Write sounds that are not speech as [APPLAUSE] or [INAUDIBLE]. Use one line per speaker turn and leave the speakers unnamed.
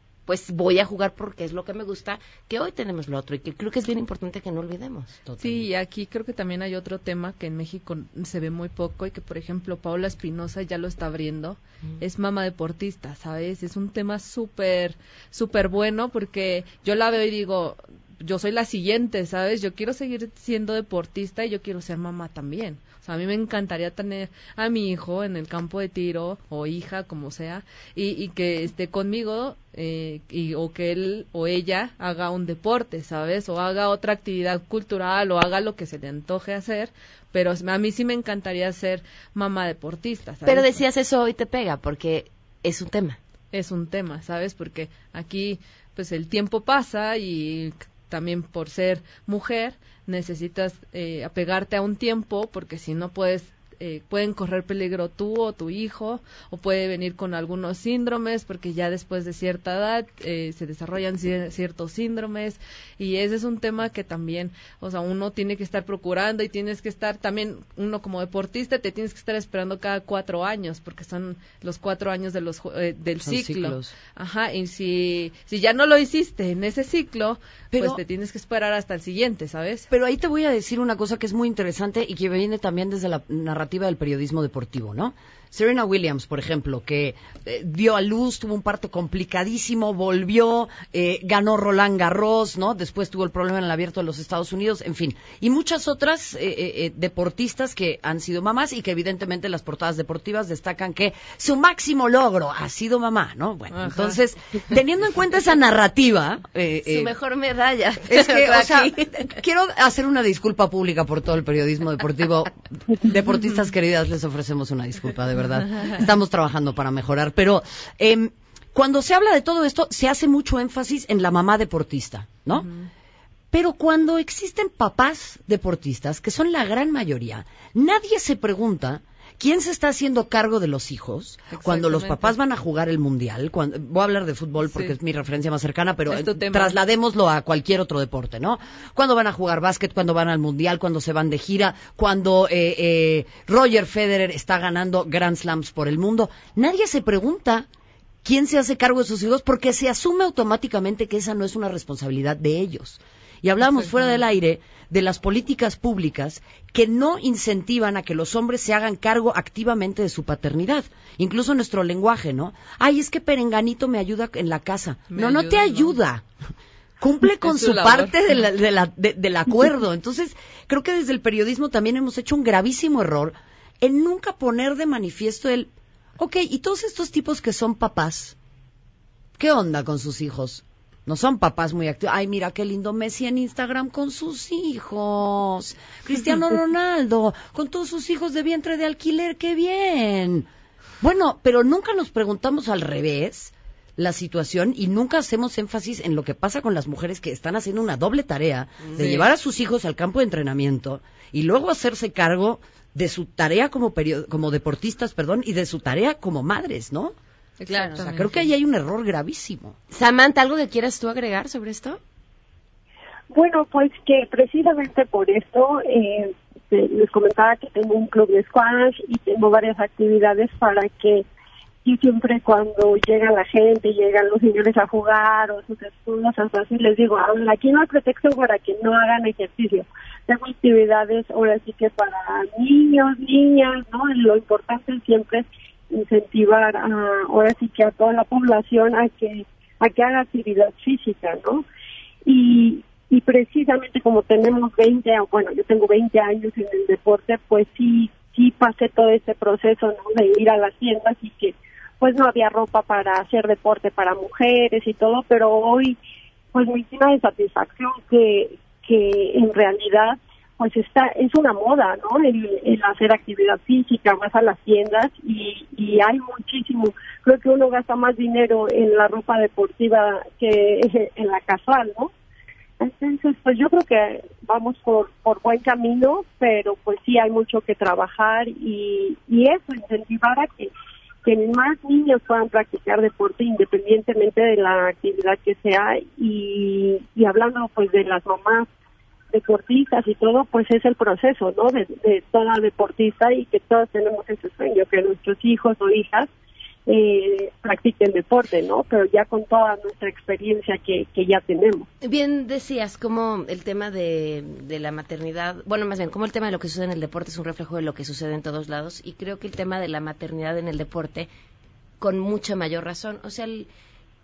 pues voy a jugar porque es lo que me gusta, que hoy tenemos lo otro y que creo que es bien importante que no olvidemos.
Sí, y aquí creo que también hay otro tema que en México se ve muy poco y que, por ejemplo, Paula Espinosa ya lo está abriendo. Es mamá deportista, ¿sabes? Es un tema súper, súper bueno porque yo la veo y digo, yo soy la siguiente, ¿sabes? Yo quiero seguir siendo deportista y yo quiero ser mamá también. A mí me encantaría tener a mi hijo en el campo de tiro o hija, como sea, y, y que esté conmigo eh, y, o que él o ella haga un deporte, ¿sabes? O haga otra actividad cultural o haga lo que se le antoje hacer. Pero a mí sí me encantaría ser mamá deportista, ¿sabes?
Pero decías eso hoy te pega porque es un tema.
es un tema, ¿sabes? Porque aquí, pues el tiempo pasa y también por ser mujer necesitas eh, apegarte a un tiempo porque si no puedes eh, pueden correr peligro tú o tu hijo o puede venir con algunos síndromes porque ya después de cierta edad eh, se desarrollan cier- ciertos síndromes y ese es un tema que también o sea uno tiene que estar procurando y tienes que estar también uno como deportista te tienes que estar esperando cada cuatro años porque son los cuatro años de los eh, del
Son
ciclo
ciclos.
ajá y si si ya no lo hiciste en ese ciclo
Pero-
pues te tienes que esperar hasta el siguiente sabes
Pero ahí te voy a decir una cosa que es muy interesante y que viene también desde la narrativa del periodismo deportivo, ¿no? Serena Williams, por ejemplo, que eh, dio a luz, tuvo un parto complicadísimo, volvió, eh, ganó Roland Garros, ¿no? Después tuvo el problema en el abierto de los Estados Unidos, en fin. Y muchas otras eh, eh, eh, deportistas que han sido mamás y que evidentemente las portadas deportivas destacan que su máximo logro ha sido mamá, ¿no? Bueno,
Ajá.
entonces, teniendo en cuenta esa narrativa... eh,
Su mejor medalla.
es que, [LAUGHS] o sea, quiero hacer una disculpa pública por todo el periodismo deportivo. [LAUGHS] Deportistas queridas, les ofrecemos una disculpa, de verdad. Estamos trabajando para mejorar. Pero em, cuando se habla de todo esto, se hace mucho énfasis en la mamá deportista, ¿no? Pero cuando existen papás deportistas, que son la gran mayoría, nadie se pregunta quién se está haciendo cargo de los hijos cuando los papás van a jugar el mundial. Cuando, voy a hablar de fútbol porque
Sí.
es mi referencia más cercana, pero eh, trasladémoslo a cualquier otro deporte, ¿no? Cuando van a jugar básquet, cuando van al mundial, cuando se van de gira, cuando eh, eh, Roger Federer está ganando Grand Slams por el mundo, nadie se pregunta quién se hace cargo de sus hijos porque se asume automáticamente que esa no es una responsabilidad de ellos. Y hablamos fuera del aire de las políticas públicas que no incentivan a que los hombres se hagan cargo activamente de su paternidad. Incluso nuestro lenguaje, ¿no? Ay, es que Perenganito me ayuda en la casa.
Me
no, no te
ayuda, no.
Cumple con [LAUGHS]
Es su
parte de la- de la- de- del [LAUGHS] acuerdo. Entonces, creo que desde el periodismo también hemos hecho un gravísimo error en nunca poner de manifiesto el, ok, y todos estos tipos que son papás, ¿qué onda con sus hijos? No son papás muy activos. Ay, mira qué lindo Messi en Instagram con sus hijos. [LAUGHS] Cristiano Ronaldo con todos sus hijos de vientre de alquiler, qué bien. Bueno, pero nunca nos preguntamos al revés la situación y nunca hacemos énfasis en lo que pasa con las mujeres que están haciendo una doble tarea de
Sí.
llevar a sus hijos al campo de entrenamiento y luego hacerse cargo de su tarea como como deportistas, perdón, y de su tarea como madres, ¿no?
Claro.
O sea, creo que ahí hay un error gravísimo.
Samantha, ¿algo que quieras tú agregar sobre esto?
Bueno, pues que precisamente por esto eh, les comentaba que tengo un club de squash y tengo varias actividades para que y siempre cuando llega la gente, llegan los señores a jugar o sus esposas, así les digo, aquí no hay pretexto para que no hagan ejercicio. Tengo actividades ahora sí que para niños, niñas, ¿no? Lo importante siempre es incentivar a, ahora sí que a toda la población a que a que haga actividad física, ¿no? Y, y precisamente como tenemos 20, o bueno, yo tengo 20 años en el deporte, pues sí, sí pasé todo ese proceso ¿no? de ir a las tiendas y que pues no había ropa para hacer deporte para mujeres y todo, pero hoy pues me llena de satisfacción que, que en realidad pues está es una moda, ¿no? El, hacer actividad física, vas a las tiendas y, y hay muchísimo. Creo que uno gasta más dinero en la ropa deportiva que [LAUGHS] en la casual, ¿no? Entonces, pues yo creo que vamos por, por buen camino, pero pues sí hay mucho que trabajar y, y eso, incentivar a que, que más niños puedan practicar deporte independientemente de la actividad que sea y, y hablando pues de las mamás deportistas y todo, pues es el proceso, ¿no? De, toda deportista y que todos tenemos ese sueño, que nuestros hijos o hijas eh, practiquen deporte, ¿no? Pero ya con toda nuestra experiencia que, que ya tenemos.
Bien decías como el tema de, de la maternidad, bueno, más bien, como el tema de lo que sucede en el deporte es un reflejo de lo que sucede en todos lados y creo que el tema de la maternidad en el deporte con mucha mayor razón, o sea, el,